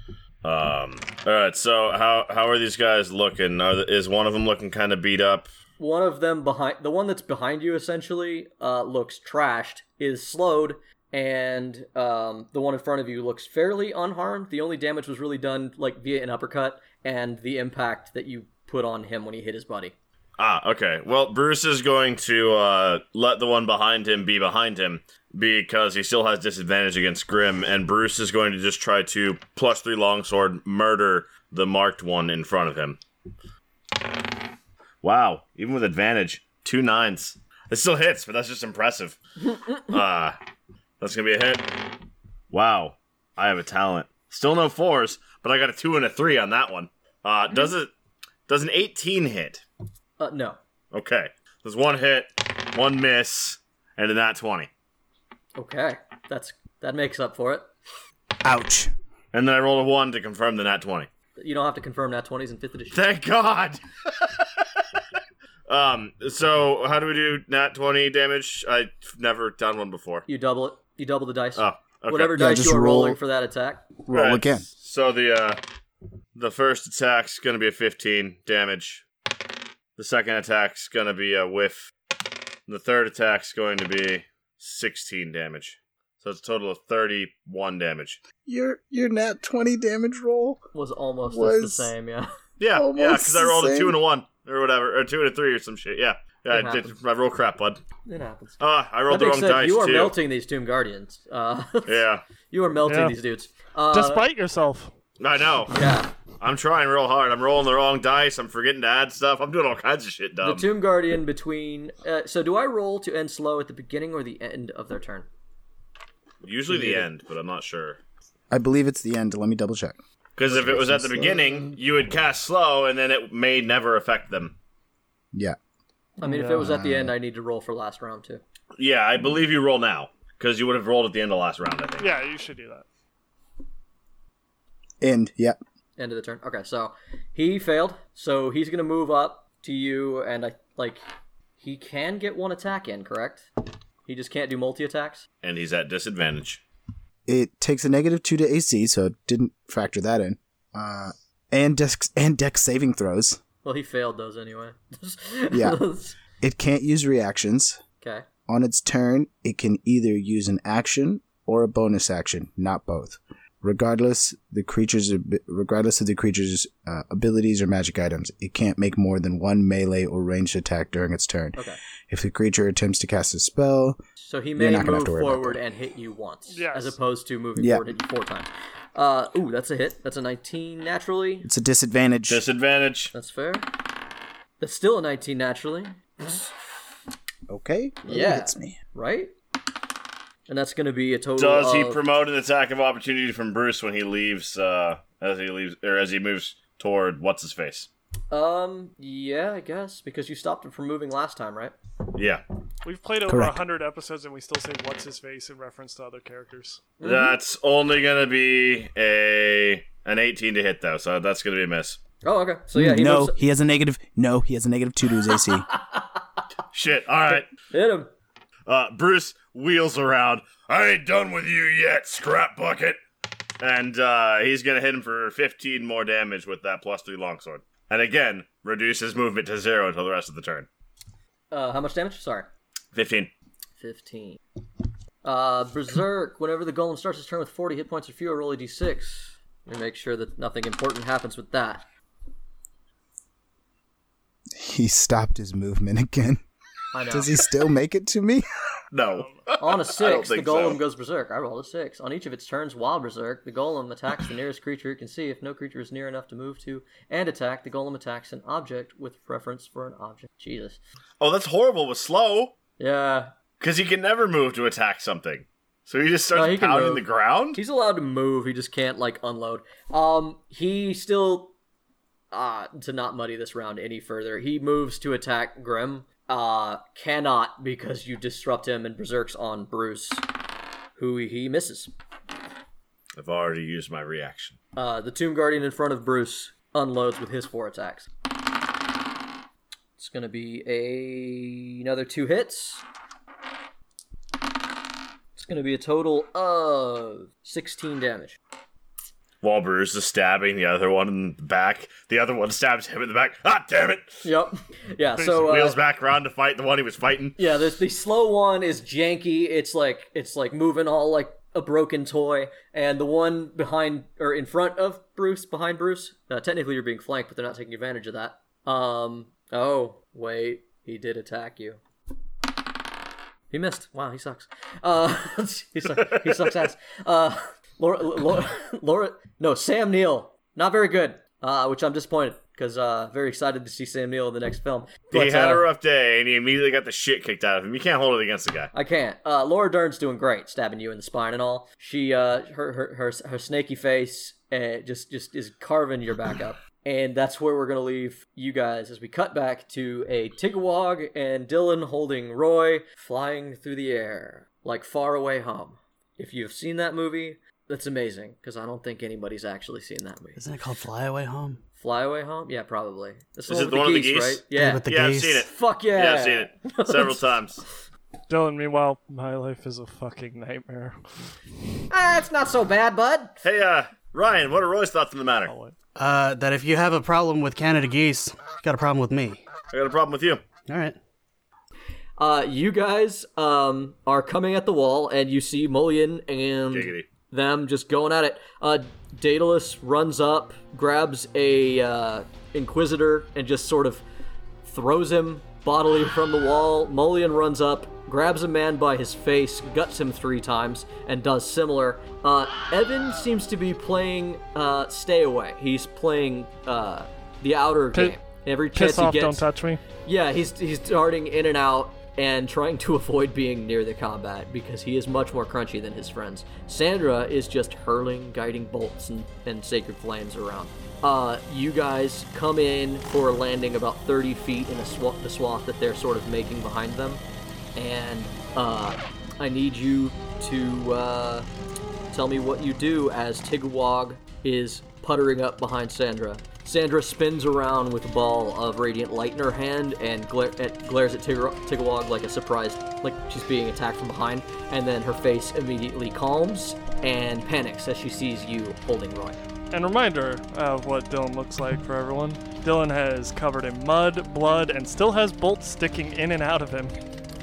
Um. All right. So how how are these guys looking? Are the, is one of them looking kind of beat up? one of them behind the one that's behind you essentially uh, looks trashed, is slowed, and um, the one in front of you looks fairly unharmed. The only damage was really done like via an uppercut and the impact that you put on him when he hit his buddy. Ah, okay. Well, Bruce is going to uh, let the one behind him be behind him because he still has disadvantage against Grim, and Bruce is going to just try to plus three longsword murder the marked one in front of him. Wow, even with advantage, two nines. It still hits, but that's just impressive. uh, that's gonna be a hit. Wow, I have a talent. Still no fours, but I got a two and a three on that one. Uh, does it? Does an eighteen hit? Uh, no. Okay. There's one hit, one miss, and a nat 20. Okay, that's that makes up for it. Ouch. And then I rolled a 1 to confirm the nat 20. You don't have to confirm that twenties in fifth edition. Thank God! um, so how do we do nat 20 damage? I've never done one before. You double it. You double the dice. Oh, okay. Whatever Yeah, dice just you are roll- rolling for that attack. Roll Alright, again. So the, uh, the first attack's gonna be a 15 damage. The second attack's gonna be a whiff. The third attack's going to be 16 damage. So it's a total of 31 damage. Your your nat twenty damage roll. Was almost as the Was- same, yeah. Yeah, Almost yeah, because I the rolled a two same. and a one or whatever, or two and a three or some shit. Yeah, yeah, It I did. happens. I roll crap, bud. It happens. Ah, I rolled that the being wrong said, dice you are too. melting these Tomb Guardians. Uh, Yeah, you are melting Yeah. these dudes. Uh, Despite yourself. I know. yeah, I'm trying real hard. I'm rolling the wrong dice. I'm forgetting to add stuff. I'm doing all kinds of shit the dumb. Tomb Guardian between. Uh, so do I roll to end slow at the beginning or the end of their turn? Usually the end, but I'm not sure. I believe it's the end. Let me double check. Because if it was at the beginning, you would cast slow, and then it may never affect them. Yeah. I mean, if it was at the end, I need to roll for last round too. Yeah, I believe you roll now because you would have rolled at the end of last round. I think. Yeah, you should do that. End. Yeah. End of the turn. Okay, so he failed, so he's gonna move up to you, and I like he can get one attack in, correct? He just can't do multi attacks. And he's at disadvantage. It takes a negative two to AC, so it didn't factor that in. Uh, and dex and dex saving throws. Well, he failed those anyway. Yeah. It can't use reactions okay. on its turn. It can either use an action or a bonus action, not both. Regardless the creature's ab- regardless of the creature's uh, abilities or magic items, it can't make more than one melee or ranged attack during its turn. Okay. If the creature attempts to cast a spell, So he may not gonna have move to worry about forward that. and hit you once, Yes. as opposed to moving Yeah. forward and hit you four times. Uh, ooh, that's a hit. That's a 19 naturally. it's a disadvantage. Disadvantage. That's fair. That's still a 19 naturally, okay. Yeah. Hits me. right? And that's going to be a total. Does he of- promote an attack of opportunity from Bruce when he leaves? Uh, as he leaves, or as he moves toward what's his face? Um, yeah, I guess because you stopped him from moving last time, right? Yeah, We've played over a Correct. hundred episodes and we still say what's his face in reference to other characters. that's only gonna be a an eighteen to hit though, so that's gonna be a miss. Oh, okay. So yeah, he no, moves- he has a negative. No, he has a negative two to his AC. Shit. All right, hit him. uh, Bruce wheels around. I ain't done with you yet, scrap bucket. And uh, he's gonna hit him for fifteen more damage with that plus three longsword, and again reduce his movement to zero until the rest of the turn. Uh, how much damage? Sorry, Fifteen. fifteen. Uh, berserk. Whenever the golem starts his turn with forty hit points or fewer, roll a d6 and make sure that nothing important happens with that. he stopped his movement again. I know. Does he still make it to me? No. On a six, the think golem so. goes berserk. I rolled a six. On each of its turns while berserk, the golem attacks the nearest creature it can see. If no creature is near enough to move to and attack, the golem attacks an object with preference for an object. Jesus. Oh, that's horrible. With slow. Yeah, Because he can never move to attack something. So he just starts No, he can pounding move. the ground? He's allowed to move. He just can't like unload. Um, he still, uh, to not muddy this round any further, he moves to attack Grim. Uh, cannot because you disrupt him and berserks on Bruce, who he misses. I've already used my reaction. Uh, the Tomb Guardian in front of Bruce unloads with his four attacks. It's gonna be a... another two hits. It's gonna be a total of sixteen damage. While Bruce is stabbing the other one in the back, the other one stabs him in the back. Ah, damn it! Yep. Yeah. Bruce So uh, wheels back around to fight the one he was fighting. Yeah, there's the slow one is janky. It's like it's like moving all like a broken toy, and the one behind or in front of Bruce, behind Bruce. Uh, technically, you're being flanked, but they're not taking advantage of that. Um. Oh wait, he did attack you. He missed. Wow, he sucks. Uh, he, suck, he sucks ass. Uh, Laura, Laura, Laura, no, Sam Neill, not very good. Uh, which I'm disappointed because uh, very excited to see Sam Neill in the next film. he But, had uh, a rough day, and he immediately got the shit kicked out of him. You can't hold it against the guy. I can't. Uh, Laura Dern's doing great, stabbing you in the spine and all. She, uh, her, her, her, her snaky face, uh, just, just is carving your back up. And that's where we're gonna leave you guys as we cut back to a Tigawog and Dylan holding Roy flying through the air like far away home. If you've seen that movie, that's amazing because I don't think anybody's actually seen that movie. Isn't it called Fly Away Home? Fly away home? Yeah, probably. That's Is it with the one with the geese? right? Yeah. With the yeah, gaze. I've seen it. Fuck yeah. Yeah, I've seen it several times. Dylan, meanwhile, my life is a fucking nightmare. Ah, it's not so bad, bud. Hey, uh, Ryan, what are Roy's thoughts on the matter? Oh, Uh, that if you have a problem with Canada geese, you got a problem with me. I got a problem with you. All right. Uh, you guys um, are coming at the wall, and you see Mullion and Giggity. them just going at it. Uh, Daedalus runs up, grabs a uh, Inquisitor, and just sort of throws him bodily from the wall. Mullion runs up, grabs a man by his face, guts him three times, and does similar. Uh, Evan seems to be playing uh, Stay Away. He's playing uh, the outer Pi- game. Every chance Piss he off, gets, don't touch me. yeah, he's he's darting in and out and trying to avoid being near the combat because he is much more crunchy than his friends. Sandra is just hurling guiding bolts and, and sacred flames around. Uh, you guys come in for a landing about 30 feet in a swath, the swath that they're sort of making behind them, and uh, I need you to uh, tell me what you do as Tigawog is puttering up behind Sandra. Sandra spins around with a ball of radiant light in her hand and glare at, glares at Tigger- Tigawog like a surprised, like she's being attacked from behind, and then her face immediately calms and panics as she sees you holding Roy. And reminder of what Dylan looks like for everyone. Dylan has covered in mud, blood, and still has bolts sticking in and out of him.